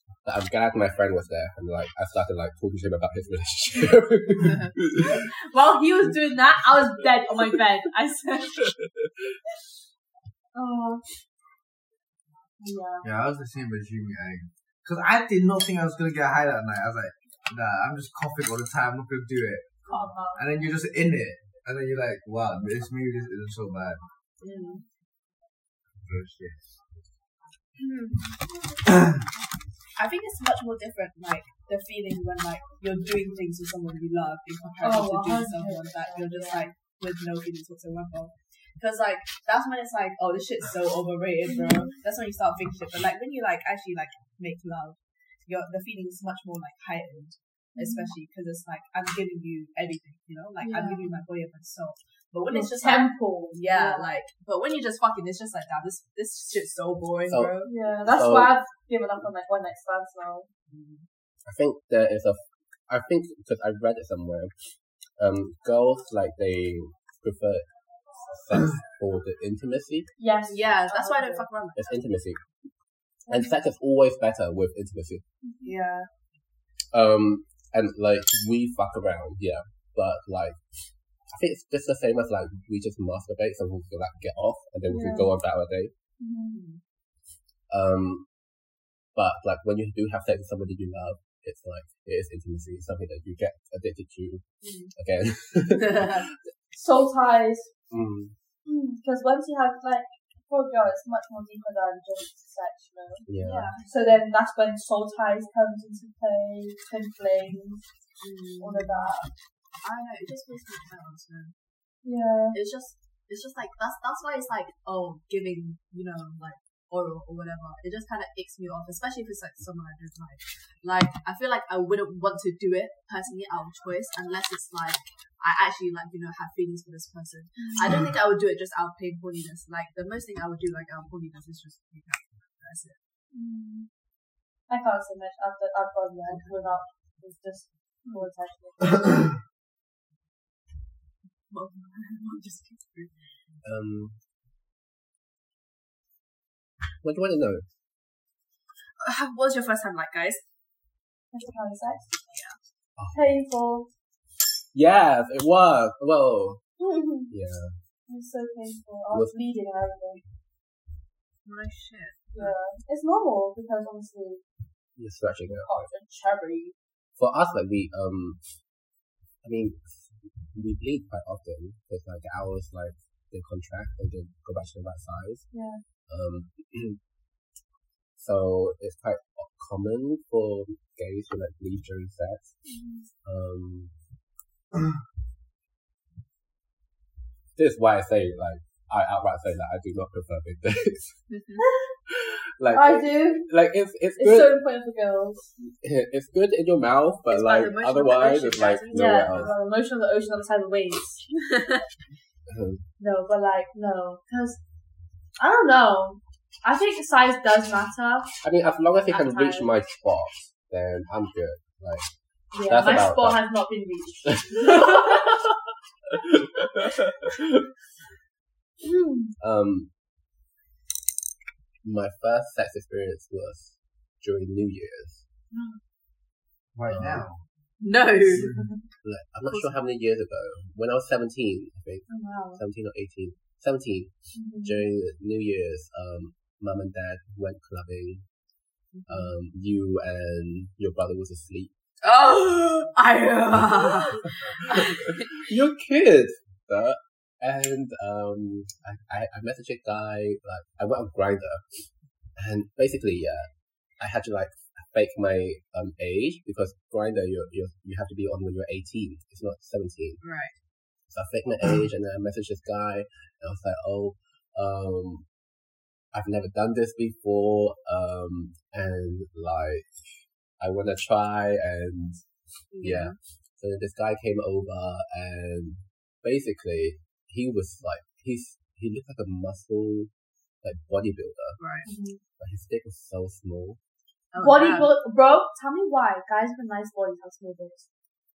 But I'm glad my friend was there and like I started like talking to him about his relationship. While he was doing that, I was dead on my bed. I said. oh. Yeah. Yeah, I was the same, but it's really angry. Because I did not think I was going to get high that night. I was like, nah, I'm just coughing all the time. I'm not going to do it. Calm down. And then you're just in it. And then you're like, wow, this maybe this isn't so bad. Mm. Oh, shit. I think it's much more different, like the feeling when like you're doing things with someone you love in comparison Oh, to doing 100%. someone that you're just like with no feelings whatsoever. Because like that's when it's like, oh, this shit's so overrated, bro. That's when you start thinking shit. But like when you like actually like make love, your the feeling's much more like heightened, Mm-hmm. especially because it's like I'm giving you everything, you know, like I'm Yeah. giving you my body and my soul. But when Your it's just like, temple. yeah, like, but when you're just fucking, it's just like, damn, this this shit's so boring, So- bro. Yeah, that's So- why I've given up on like one night stands now. I think there is a, I think because I read it somewhere, um, girls like they prefer sex for the intimacy. Yes. Yeah, that's why I don't fuck around. It's intimacy, and sex is always better with intimacy. Yeah. Um, and like we fuck around, yeah, but like. I think it's just the same as like we just masturbate, so we can like get off, and then we can Yeah. go on about our day. Mm-hmm. Um, but like when you do have sex with somebody you love, it's like it is intimacy. It's something that you get addicted to Mm. again. Soul ties. Mm. Because once you have like for a girl, it's much more deeper than just sex, you know. Yeah. Yeah. So then that's when soul ties comes into play, twin flames, all of that. I don't know. It just makes me nervous, man. Yeah. It's just, it's just like that's that's why it's like oh, giving you know like oral or whatever. It just kind of icks me off, especially if it's like someone I don't like. Like I feel like I wouldn't want to do it personally out of choice unless it's like I actually like you know have feelings for this person. I don't think I would do it just out of plain horniness. Like the most thing I would do like out of horniness is just make out. That's it. Mm. I can't so much. I've done, I've gone there without it's just more attention. Well, I'm just kidding. Um. What do you want to know? How- What was your first time like, guys? That's kind of sex. Oh. Painful. Yes, it was. Whoa. it Yeah. was so painful. I was bleeding and everything. My shit. Yeah. It's normal because obviously You're stretching it. hot and cherry. For us, like we um, I mean, we bleed quite often because like the hours like they contract and they go back to the right size. Yeah. Um, so it's quite common for gays to like bleed during sex. Mm-hmm. Um, this is why I say like I outright say that I do not prefer big dicks. like Mm-hmm. I it- do. like it's it's It's good so important for girls. it's good in your mouth, but It's like like the motion of the otherwise ocean, it's like right? nowhere yeah, else. well, emotion of the ocean on the side of waves. No, but like no, because I don't know. I think size does matter. I mean, as long as it can That's reach tight. my spot, then I'm good. Like Yeah, That's my about spot that. has not been reached. Hmm. um, my first sex experience was during New Year's. Um, Right now. No. Like, I'm not sure how many years ago. When I was 17, I think Oh, wow. 17 or 18, 17. Mm-hmm. during New Year's, um, mum and dad went clubbing. Mm-hmm. Um, you and your brother was asleep. Oh, I. uh, Your kid, uh, and um, I, I, I messaged a guy like I went on Grinder, and basically, yeah, I had to like fake my um age because Grinder you you you have to be on when you're eighteen. It's not seventeen. Right. So I faked my age and then I messaged this guy and I was like, oh, um, I've never done this before. Um, and like, I want to try and yeah. So this guy came over and basically he was like, he's, he looked like a muscle, like bodybuilder, Right. Mhm. but his dick was so small. Oh, Body, damn. build- bro, tell me why guys with nice bodies have small dicks.